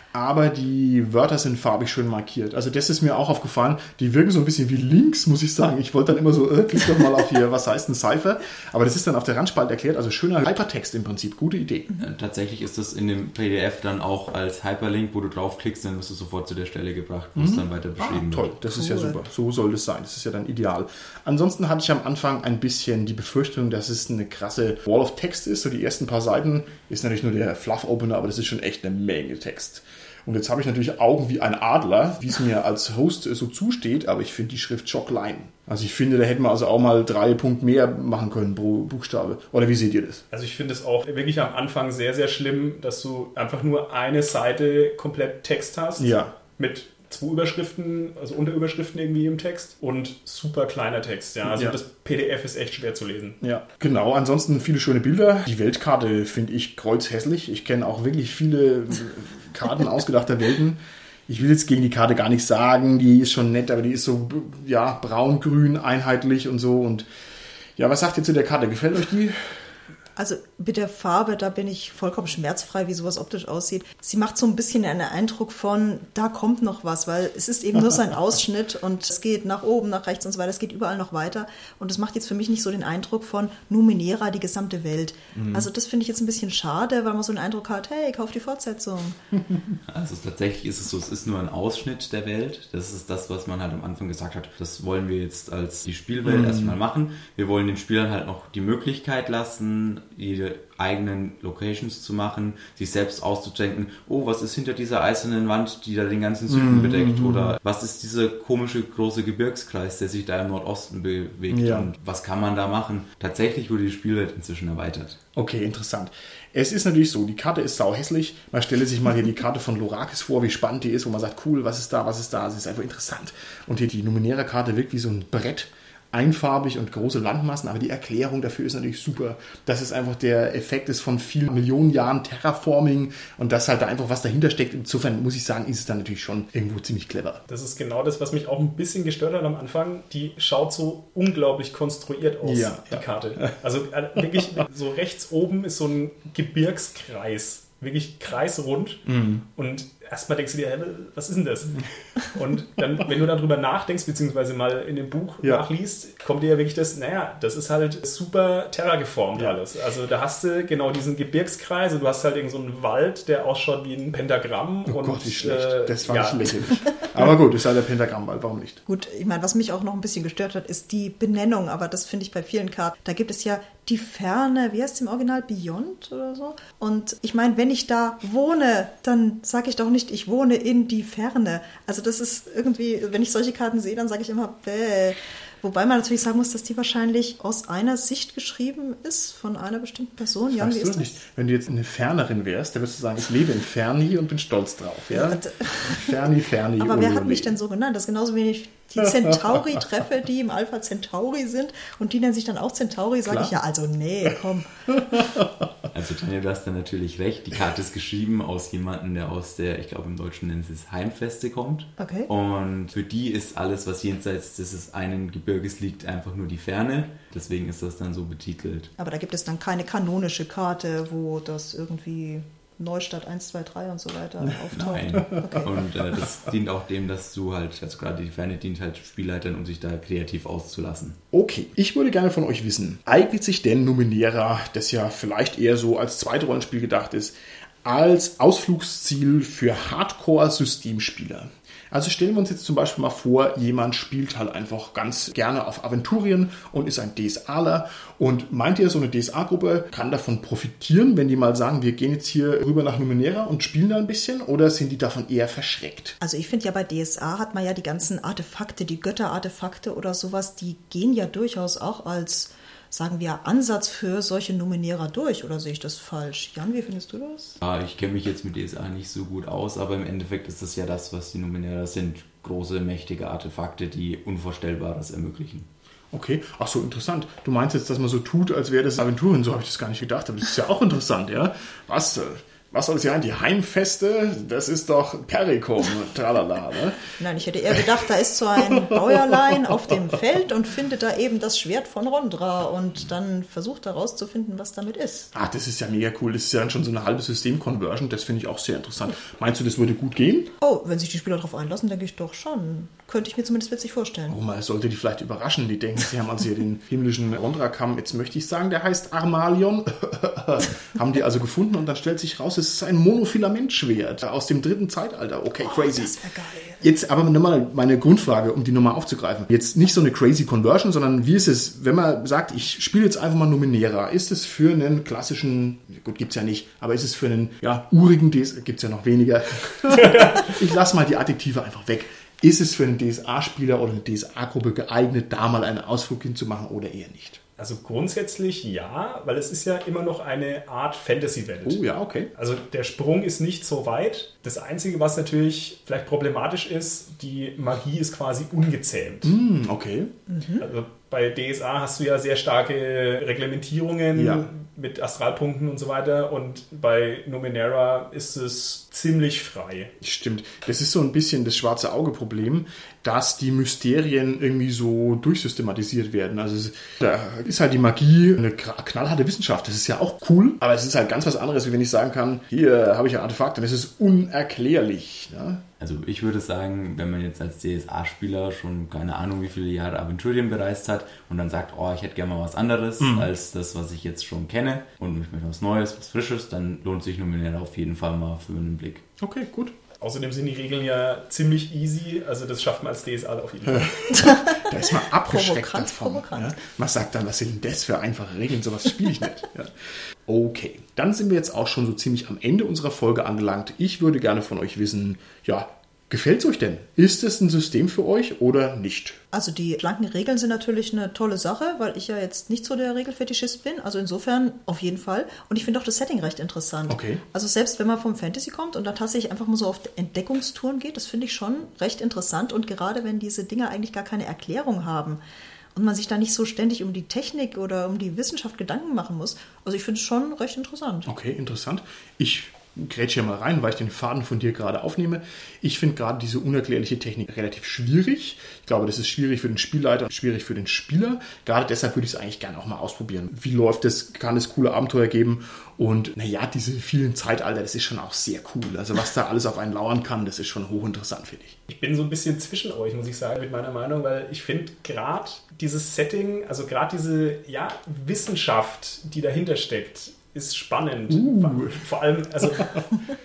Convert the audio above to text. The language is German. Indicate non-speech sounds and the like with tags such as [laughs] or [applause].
Aber die Wörter sind farbig schön markiert. Also das ist mir auch aufgefallen. Die wirken so ein bisschen wie Links, muss ich sagen. Ich wollte dann immer so, äh, klick doch mal auf hier, was heißt ein Cypher? Aber das ist dann auf der Randspalte erklärt. Also schöner Hypertext im Prinzip. Gute Idee. Tatsächlich ist das in dem PDF dann auch als Hyperlink, wo du draufklickst, dann wirst du sofort zu der Stelle gebracht, wo es dann weiter beschrieben Toll, wird. das ist ja Cool. super. So soll es sein. Das ist ja dann ideal. Ansonsten hatte ich am Anfang ein bisschen die Befürchtung, dass es eine krasse Wall of Text ist. So die ersten paar Seiten ist natürlich nur der Fluff-Opener, aber das ist schon echt eine Menge Text. Und jetzt habe ich natürlich Augen wie ein Adler, wie es mir als Host so zusteht, aber ich finde die Schrift schocklein. Also ich finde, da hätten wir also auch mal drei Punkte mehr machen können pro Buchstabe. Oder wie seht ihr das? Also ich finde es auch wirklich am Anfang sehr, sehr schlimm, dass du einfach nur eine Seite komplett Text hast. Ja. Mit zwei Überschriften, also Unterüberschriften irgendwie im Text und super kleiner Text. Ja, also Ja. das PDF ist echt schwer zu lesen. Ja, genau. Ansonsten viele schöne Bilder. Die Weltkarte finde ich kreuzhässlich. Ich kenne auch wirklich viele Karten ausgedachter Welten. Ich will jetzt gegen die Karte gar nicht sagen, die ist schon nett, aber die ist so ja braun, grün, einheitlich und so. Und ja, was sagt ihr zu der Karte? Gefällt euch die? Also mit der Farbe, da bin ich vollkommen schmerzfrei, wie sowas optisch aussieht. Sie macht so ein bisschen einen Eindruck von, da kommt noch was, weil es ist eben nur so ein [laughs] Ausschnitt und es geht nach oben, nach rechts und so weiter, es geht überall noch weiter. Und es macht jetzt für mich nicht so den Eindruck von Numenera, die gesamte Welt. Mhm. Also das finde ich jetzt ein bisschen schade, weil man so den Eindruck hat, hey, kauf die Fortsetzung. [laughs] Also tatsächlich ist es so, es ist nur ein Ausschnitt der Welt. Das ist das, was man halt am Anfang gesagt hat. Das wollen wir jetzt als die Spielwelt mhm. erstmal machen. Wir wollen den Spielern halt noch die Möglichkeit lassen, ihre eigenen Locations zu machen, sich selbst auszudenken, oh, was ist hinter dieser eisernen Wand, die da den ganzen Süden mhm. bedeckt? Oder was ist dieser komische große Gebirgskreis, der sich da im Nordosten bewegt? Ja. Und was kann man da machen? Tatsächlich wurde die Spielwelt inzwischen erweitert. Okay, interessant. Es ist natürlich so, die Karte ist sau hässlich. Man stelle sich mal hier die Karte von Lorakis vor, wie spannend die ist, wo man sagt, cool, was ist da, was ist da. Es ist einfach interessant. Und hier die numenäre Karte wirkt wie so ein Brett einfarbig und große Landmassen, aber die Erklärung dafür ist natürlich super, dass es einfach der Effekt ist von vielen Millionen Jahren Terraforming und dass halt da einfach was dahinter steckt. Insofern muss ich sagen, ist es dann natürlich schon irgendwo ziemlich clever. Das ist genau das, was mich auch ein bisschen gestört hat am Anfang. Die schaut so unglaublich konstruiert aus, ja, die ja. Karte. Also äh, wirklich [laughs] so rechts oben ist so ein Gebirgskreis wirklich kreisrund mhm. und erstmal denkst du dir, was ist denn das? Und dann, wenn du darüber nachdenkst, beziehungsweise mal in dem Buch ja. nachliest, kommt dir ja wirklich das, naja, das ist halt super terrageformt ja. alles. Also da hast du genau diesen Gebirgskreis und du hast halt irgend so einen Wald, der ausschaut wie ein Pentagramm. Oh und, Gott, wie schlecht. Äh, das war ja. nicht lächerlich. [laughs] Aber gut, ist halt der Pentagrammwald, warum nicht? Gut, ich meine, was mich auch noch ein bisschen gestört hat, ist die Benennung, aber das finde ich bei vielen Karten. Da gibt es ja die Ferne, wie heißt es im Original, Beyond oder so. Und ich meine, wenn ich da wohne, dann sage ich doch nicht, ich wohne in die Ferne. Also das ist irgendwie, wenn ich solche Karten sehe, dann sage ich immer, bäh. Wobei man natürlich sagen muss, dass die wahrscheinlich aus einer Sicht geschrieben ist, von einer bestimmten Person. Jan, wie ist das? Nicht. Wenn du jetzt eine Fernerin wärst, dann würdest du sagen, ich lebe in Ferni und bin stolz drauf. Ja? Ferni, Ferni. Aber wer hat mich denn so genannt? Das ist genauso wenig die Centauri treffe, die im Alpha Centauri sind und die nennen sich dann auch Centauri, sage ich ja, also nee, komm. [laughs] Also Tanja, du hast da natürlich recht. Die Karte ist geschrieben aus jemandem, der aus der, ich glaube im Deutschen nennen sie es Heimfeste kommt. Okay. Und für die ist alles, was jenseits dieses einen Gebirges liegt, einfach nur die Ferne. Deswegen ist das dann so betitelt. Aber da gibt es dann keine kanonische Karte, wo das irgendwie Neustadt 1, 2, 3 und so weiter auftaucht. Nein. [laughs] Okay. Und äh, das dient auch dem, dass du halt, also gerade die Ferne dient halt Spielleitern, um sich da kreativ auszulassen. Okay, ich würde gerne von euch wissen, eignet sich denn Numenera, das ja vielleicht eher so als Zweitrollenspiel gedacht ist, als Ausflugsziel für Hardcore-Systemspieler? Also stellen wir uns jetzt zum Beispiel mal vor, jemand spielt halt einfach ganz gerne auf Aventurien und ist ein DSAler und meint ihr, so eine DSA-Gruppe kann davon profitieren, wenn die mal sagen, wir gehen jetzt hier rüber nach Numenera und spielen da ein bisschen oder sind die davon eher verschreckt? Also ich finde ja bei DSA hat man ja die ganzen Artefakte, die Götterartefakte oder sowas, die gehen ja durchaus auch als sagen wir, Ansatz für solche Nominierer durch oder sehe ich das falsch? Jan, wie findest du das? Ja, ich kenne mich jetzt mit DSA nicht so gut aus, aber im Endeffekt ist das ja das, was die Nominierer sind. Große, mächtige Artefakte, die Unvorstellbares ermöglichen. Okay, ach so, interessant. Du meinst jetzt, dass man so tut, als wäre das Aventuren, so habe ich das gar nicht gedacht, aber das ist ja auch interessant, ja? Was? Was soll es sein? Die Heimfeste? Das ist doch Perikum, tralala, ne? Nein, ich hätte eher gedacht, da ist so ein Bäuerlein auf dem Feld und findet da eben das Schwert von Rondra und dann versucht herauszufinden, was damit ist. Ah, das ist ja mega cool. Das ist ja schon so eine halbe System-Conversion. Das finde ich auch sehr interessant. Meinst du, das würde gut gehen? Oh, wenn sich die Spieler darauf einlassen, denke ich doch schon. Könnte ich mir zumindest witzig vorstellen. Oh, man sollte die vielleicht überraschen. Die denken, sie haben also hier den himmlischen Rondra-Kamm. Jetzt möchte ich sagen, der heißt Armalion. [laughs] haben die also gefunden und dann stellt sich raus, es ist ein Monofilamentschwert aus dem dritten Zeitalter. Okay, oh, crazy. Das geil. Jetzt aber nochmal meine Grundfrage, um die Nummer aufzugreifen. Jetzt nicht so eine crazy Conversion, sondern wie ist es, wenn man sagt, ich spiele jetzt einfach mal Numenera, ist es für einen klassischen, gut, gibt's ja nicht, aber ist es für einen, ja, urigen DS, gibt's ja noch weniger. [laughs] ich lasse mal die Adjektive einfach weg. Ist es für einen DSA-Spieler oder eine DSA-Gruppe geeignet, da mal einen Ausflug hinzumachen oder eher nicht? Also grundsätzlich ja, weil es ist ja immer noch eine Art Fantasy-Welt. Oh ja, okay. Also der Sprung ist nicht so weit. Das Einzige, was natürlich vielleicht problematisch ist, die Magie ist quasi ungezähmt. Mm, okay. Mhm. Also bei DSA hast du ja sehr starke Reglementierungen. Ja mit Astralpunkten und so weiter. Und bei Numenera ist es ziemlich frei. Stimmt. Das ist so ein bisschen das schwarze Auge-Problem, dass die Mysterien irgendwie so durchsystematisiert werden. Also es, da ist halt die Magie eine knallharte Wissenschaft. Das ist ja auch cool, aber es ist halt ganz was anderes, wie wenn ich sagen kann, hier habe ich ein Artefakt und es ist unerklärlich. Ne? Also ich würde sagen, wenn man jetzt als DSA-Spieler schon keine Ahnung wie viele Jahre Aventurien bereist hat und dann sagt, oh, ich hätte gerne mal was anderes mhm. als das, was ich jetzt schon kenne und ich möchte was Neues, was Frisches, dann lohnt sich Nominell auf jeden Fall mal für einen Blick. Okay, gut. Außerdem sind die Regeln ja ziemlich easy, also das schafft man als DSA auf jeden Fall. [laughs] da ist man abgeschreckt davon. Ja? Man sagt dann, was sind denn das für einfache Regeln, sowas spiele ich nicht. Ja. Okay, dann sind wir jetzt auch schon so ziemlich am Ende unserer Folge angelangt. Ich würde gerne von euch wissen, ja, gefällt es euch denn? Ist es ein System für euch oder nicht? Also die schlanken Regeln sind natürlich eine tolle Sache, weil ich ja jetzt nicht so der Regelfetischist bin. Also insofern auf jeden Fall. Und ich finde auch das Setting recht interessant. Okay. Also selbst wenn man vom Fantasy kommt und dann tatsächlich einfach mal so auf Entdeckungstouren geht, das finde ich schon recht interessant. Und gerade wenn diese Dinge eigentlich gar keine Erklärung haben, und man sich da nicht so ständig um die Technik oder um die Wissenschaft Gedanken machen muss. Also ich finde es schon recht interessant. Okay, interessant. Ich grätsche mal rein, weil ich den Faden von dir gerade aufnehme. Ich finde gerade diese unerklärliche Technik relativ schwierig. Ich glaube, das ist schwierig für den Spielleiter und schwierig für den Spieler. Gerade deshalb würde ich es eigentlich gerne auch mal ausprobieren. Wie läuft es? Kann es coole Abenteuer geben? Und naja, diese vielen Zeitalter, das ist schon auch sehr cool. Also was da alles auf einen lauern kann, das ist schon hochinteressant, finde ich. Ich bin so ein bisschen zwischen euch, muss ich sagen, mit meiner Meinung, weil ich finde gerade dieses Setting, also gerade diese ja, Wissenschaft, die dahinter steckt, ist spannend. Uh. Vor allem, also,